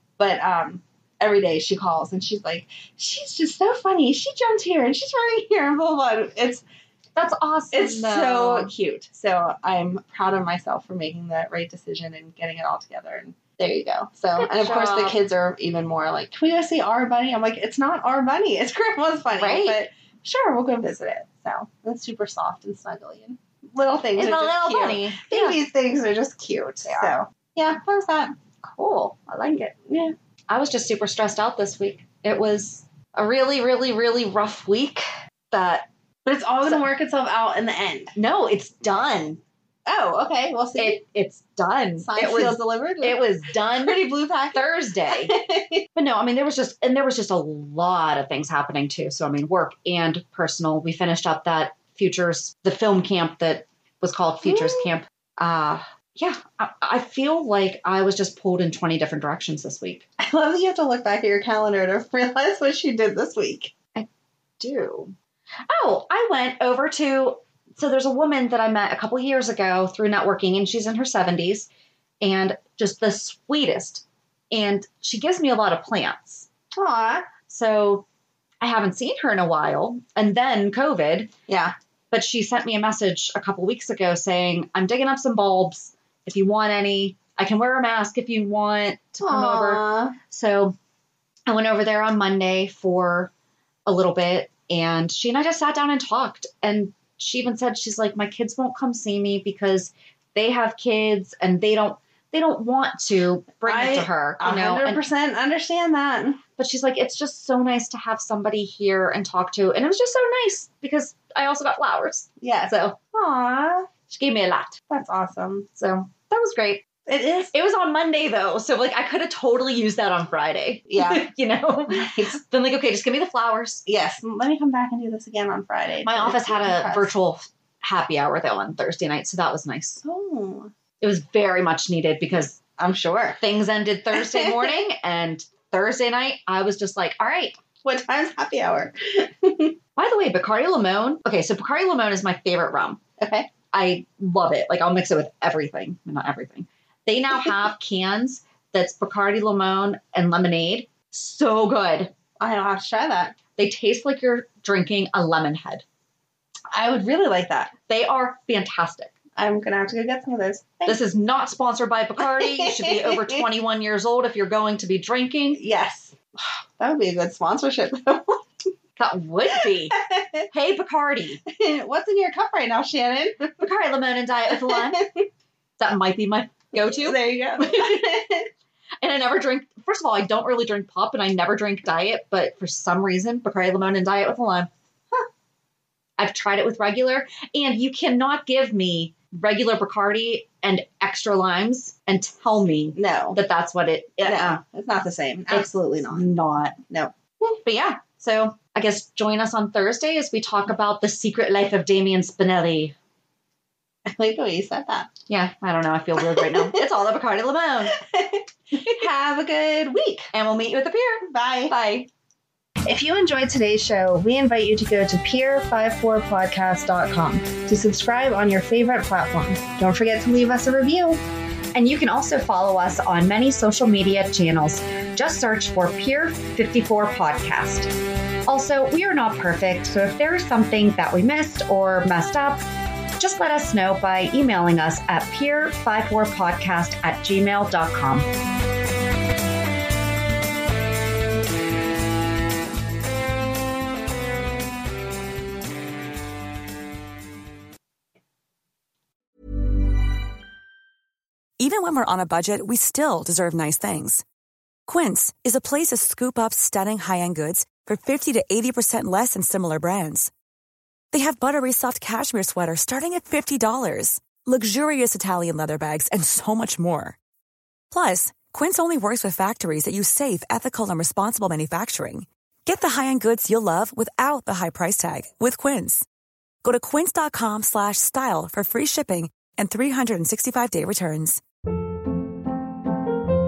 But um, every day she calls, and she's like, she's just so funny. She jumped here, and she's running here, and blah blah. blah. It's That's awesome. it's so though. cute. So I'm proud of myself for making the right decision and getting it all together. And there you go. So, Good and of course, the job. kids are even more like, can we go see our bunny? I'm like, it's not our bunny. It's grandma's bunny. Right. But sure, we'll go visit it. So it's super soft and snuggly and little things. It's a are just little cute. bunny. I think these things are just cute. They are. So yeah, that was that. Cool. I like it. Yeah. I was just super stressed out this week. It was a really, really, really rough week. That But it's all gonna So- work itself out in the end. no, it's done. Oh, okay. We'll see. It it's done. Signed, it was sealed, delivered. it was done pretty blue pack. Thursday. but no, I mean there was just and there was just a lot of things happening too. So I mean work and personal. We finished up that futures the film camp that was called Futures Camp. Uh yeah, I, I feel like I was just pulled in 20 different directions this week. I love that you have to look back at your calendar to realize what you did this week. do. Oh, I went over to so there's a woman that I met a couple years ago through networking and she's in her 70s and just the sweetest. And she gives me a lot of plants. Aw. So I haven't seen her in a while and then COVID, Yeah. but she sent me a message a couple weeks ago saying, "I'm digging up some bulbs if you want any. I can wear a mask if you want to come over." Aw. So I went over there on Monday for a little bit, and she and I just sat down and talked. And she even said, "She's like, my kids won't come see me because they have kids and they don't they don't want to bring it to I- her, you A know." hundred And- percent understand that. but she's like, it's just so nice to have somebody here and talk to, and it was just so nice because I also got flowers, Yes. so Aw. she gave me a lot, That's awesome. so that was great. It is. It was on Monday though, so like I could have totally used that on Friday. Yeah. you know, then like okay, just give me the flowers. Yes. Let me come back and do this again on Friday. My to office had a decompress. virtual happy hour though on Thursday night, so that was nice. Oh, It was very much needed because I'm sure. things ended Thursday morning and Thursday night I was just like, all right. What time's happy hour? By the way, Bacardi Limon. Okay, so Bacardi Limon is my favorite rum. Okay. I love it. Like I'll mix it with everything, not everything. They now have cans that's Bacardi Limon and lemonade. So good. I'll have to try that. They taste like you're drinking a lemon head. I would really like that. They are fantastic. I'm gonna have to go get some of those. This is not sponsored by Bacardi. You should be over 21 years old if you're going to be drinking. yes, that would be a good sponsorship. That would be. Hey, Bacardi. What's in your cup right now, Shannon? Bacardi Limon and Diet with Lime. That might be my go to. There you go. And I never drink, first of all, I don't really drink pop and I never drink diet, but for some reason, Bacardi Limon and Diet with Lime. Huh. I've tried it with regular, and you cannot give me regular Bacardi and extra limes and tell me No, that that's what it is. no, it's not the same. Ah. Absolutely not. Not. No. But yeah, so I guess join us on Thursday as we talk about the secret life of Damien Spinelli. I like the way you said that. Yeah, I don't know. I feel weird right now. It's all the Bacardi Limon. Have a good week, and we'll meet you at the pier. Bye. Bye. If you enjoyed today's show, we invite you to go to peer54podcast.com to subscribe on your favorite platform. Don't forget to leave us a review. And you can also follow us on many social media channels. Just search for Peer 54 Podcast. Also, we are not perfect, so if there is something that we missed or messed up, just let us know by emailing us at peer54podcast at gmail.com. Even when we're on a budget, we still deserve nice things. Quince is a place to scoop up stunning high-end goods for 50 to 80% less than similar brands. They have buttery soft cashmere sweaters starting at $50, luxurious Italian leather bags, and so much more. Plus, Quince only works with factories that use safe, ethical, and responsible manufacturing. Get the high-end goods you'll love without the high price tag with Quince. Go to quince.com/style slash style for free shipping and 365-day returns.